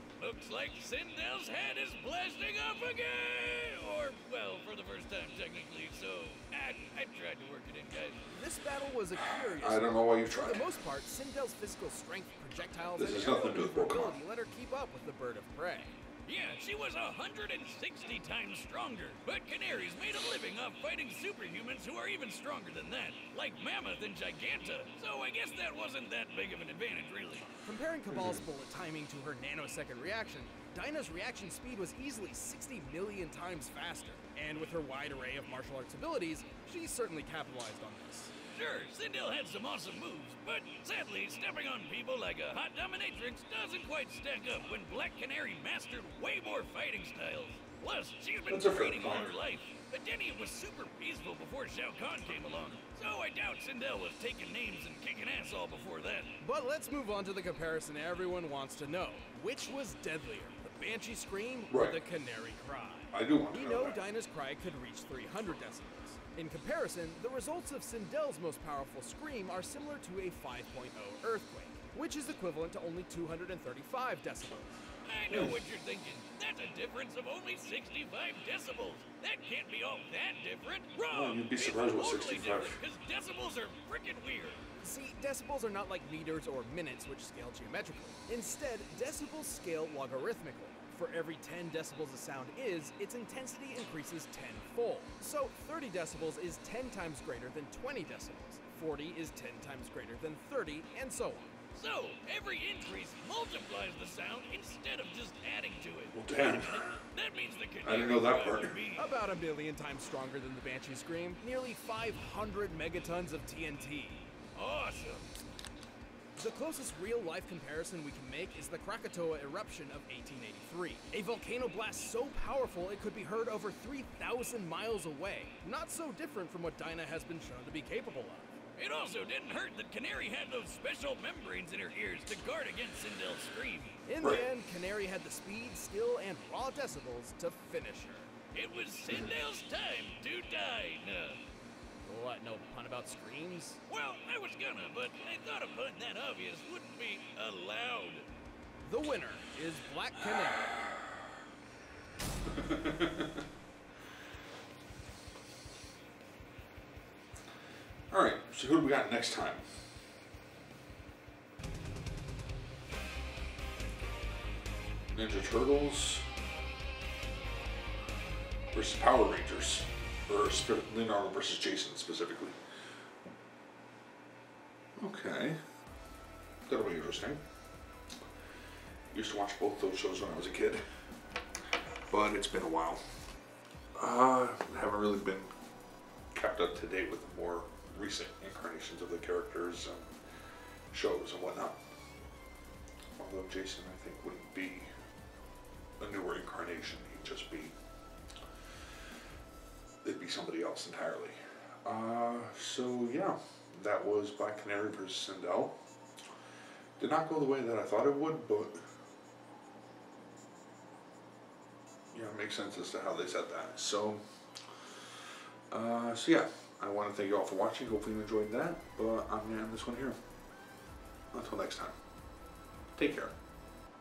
This battle was a curious I don't know why you tried. For the most part, Sindel's physical strength, projectiles, This and has nothing to do with aerial Pokemon. maneuverability let her keep up with the bird of prey. Yeah, she was 160 times stronger. But Canaries made a living off fighting superhumans who are even stronger than that, like Mammoth and Giganta. So I guess that wasn't that big of an advantage, really. Comparing Kabal's bullet timing to her nanosecond reaction, Dinah's reaction speed was easily 60 million times faster. And with her wide array of martial arts abilities, she certainly capitalized on this. Sure, Sindel had some awesome moves, but sadly, stepping on people like a hot dominatrix doesn't quite stack up when Black Canary mastered way more fighting styles. Plus, she's been That's training all her life. Edenia was super peaceful before Shao Kahn came along, so I doubt Sindel was taking names and kicking ass all before that. But let's move on to the comparison everyone wants to know. Which was deadlier, the Banshee Scream or the Canary Cry? I do want to We know, know. Dinah's cry could reach 300 decibels. In comparison, the results of Sindel's most powerful scream are similar to a 5.0 earthquake, which is equivalent to only 235 decibels. I know what you're thinking. That's a difference of only 65 decibels. That can't be all that different. Wrong! you'd be surprised what totally 65. Because decibels are freaking weird. See, decibels are not like meters or minutes, which scale geometrically. Instead, decibels scale logarithmically. For every 10 decibels a sound is, its intensity increases tenfold. So 30 decibels is 10 times greater than 20 decibels. 40 is 10 times greater than 30, and so on. So, every increase multiplies the sound instead of just adding to it. Well, damn. That means the I didn't know that part. About a million times stronger than the Banshee Scream, nearly 500 megatons of TNT. Awesome. The closest real life comparison we can make is the Krakatoa eruption of 1883. A volcano blast so powerful it could be heard over 3,000 miles away. Not so different from what Dinah has been shown to be capable of. It also didn't hurt that Canary had those special membranes in her ears to guard against Sindel's scream. In the end, Canary had the speed, skill, and raw decibels to finish her. It was Sindel's time to die. Nah. What, no pun about screams? Well, I was gonna, but I thought a pun that obvious wouldn't be allowed. The winner is Black Canary. Alright, so who do we got next time? Ninja Turtles versus Power Rangers. Or Leonardo versus Jason specifically. Okay. That'll be interesting. Used to watch both those shows when I was a kid. But it's been a while. Uh, haven't really been kept up to date with the more recent incarnations of the characters and shows and whatnot. Although Jason, I think, wouldn't be a newer incarnation, he'd just be. It'd be somebody else entirely. Uh, so, yeah, that was Black Canary versus Sindel. Did not go the way that I thought it would, but. Yeah, it makes sense as to how they said that. So, uh, so yeah, I want to thank you all for watching. Hopefully you enjoyed that. But I'm gonna end this one here. Until next time. Take care.